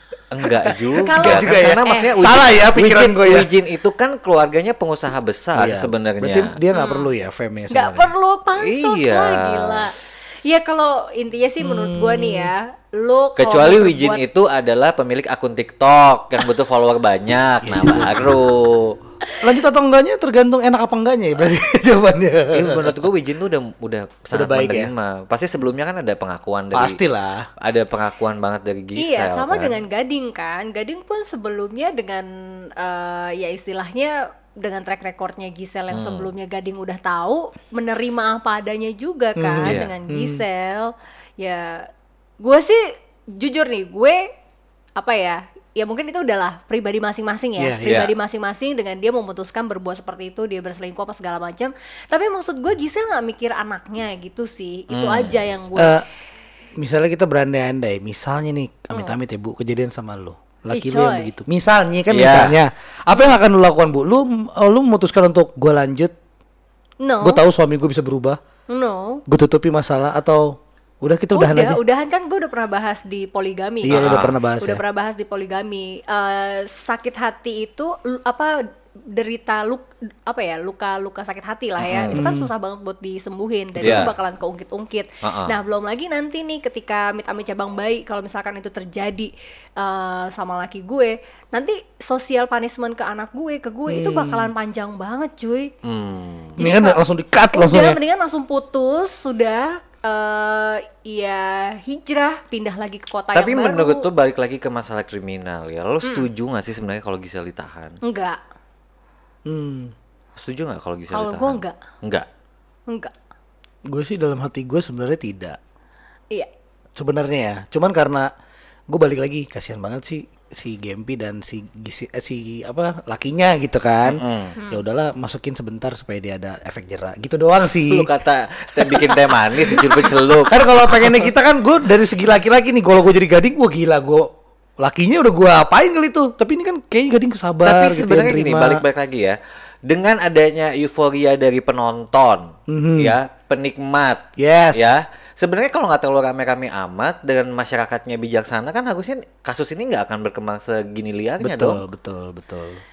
Enggak juga. Kan, juga ya. Karena Eh. maksudnya Salah ya pikiran Wijin, gue ya. Wijin itu kan keluarganya pengusaha besar Iya. sebenarnya. Berarti dia nggak perlu ya fame nggak perlu pansos Iya. lah gila ya kalau intinya sih menurut gua nih ya lo Kecuali Wijin berbuat- itu adalah pemilik akun TikTok yang butuh follower banyak. Nah, baru. Lanjut atau enggaknya tergantung enak apa enggaknya ya berarti jawabannya. Ini menurut gue Wijin tuh udah udah sangat baik ya? menerima. Pasti sebelumnya kan ada pengakuan dari Pastilah. ada pengakuan banget dari Gisel. Iya, sama kan. dengan Gading kan. Gading pun sebelumnya dengan eh, ya istilahnya dengan track recordnya Gisel yang sebelumnya Gading udah tahu menerima apa adanya juga kan iya. dengan Gisel. Ya, gue sih jujur nih, gue apa ya? Ya mungkin itu adalah pribadi masing-masing ya, Iya, pribadi iya. masing-masing dengan dia memutuskan berbuat seperti itu, dia berselingkuh apa segala macam. Tapi maksud gue Gisel nggak mikir anaknya gitu sih, itu aja yang gue. Eh, misalnya kita berandai-andai, misalnya nih amit-amit ya Bu kejadian sama lu. Laki lu yang begitu. Misalnya kan Iya. misalnya. Apa yang akan lu lakukan Bu? Lu lu memutuskan untuk gua lanjut, no, gue tahu suami gue bisa berubah, no. gue tutupi masalah atau udah kita udahan udah, aja. udahan kan gue udah pernah bahas di poligami. Iya, kan? udah pernah bahas Udah ya. pernah bahas di poligami. Eh, sakit hati itu apa derita luk apa ya luka luka sakit hati lah ya itu kan susah banget buat disembuhin dan Iya. itu bakal keungkit-ungkit. Uh-uh. Nah belum lagi nanti nih ketika amit-amit cabang bayi kalau misalkan itu terjadi eh, sama laki gue nanti sosial punishment ke anak gue ke gue itu bakalan panjang banget cuy. Hmm. Jadi Mendingan langsung di-cut langsung Udah, ya. mendingan langsung putus sudah eh ya hijrah pindah lagi ke kota Tapi yang baru. menurut tuh balik lagi ke masalah kriminal ya. Lo setuju nggak sih sebenarnya kalau Gisel ditahan? enggak, Hmm. Setuju nggak kalau Gisel Kalau ditahan? gua nggak. Enggak. enggak. Gue sih dalam hati gue sebenarnya tidak. Iya. Sebenarnya ya, cuman karena gue balik lagi kasihan banget sih si Gempi dan si Gisi- eh, si apa lakinya gitu kan. Ya udahlah masukin sebentar supaya dia ada efek jerak. Gitu doang sih. Lu kata teh bikin teh manis dicelup celuk. kan kalau pengennya kita kan gue dari segi laki-laki nih kalau gue jadi gading gue gila gue lakinya udah gue apain kali itu tapi ini kan kayaknya gading kesabar Tapi gitu, sebenarnya yang gini, terima. balik-balik lagi ya. Dengan adanya euforia dari penonton, ya, penikmat, Yes. ya. Sebenarnya kalau nggak terlalu rame-rame amat dengan masyarakatnya bijaksana kan harusnya kasus ini nggak akan berkembang segini liarnya betul dong. betul betul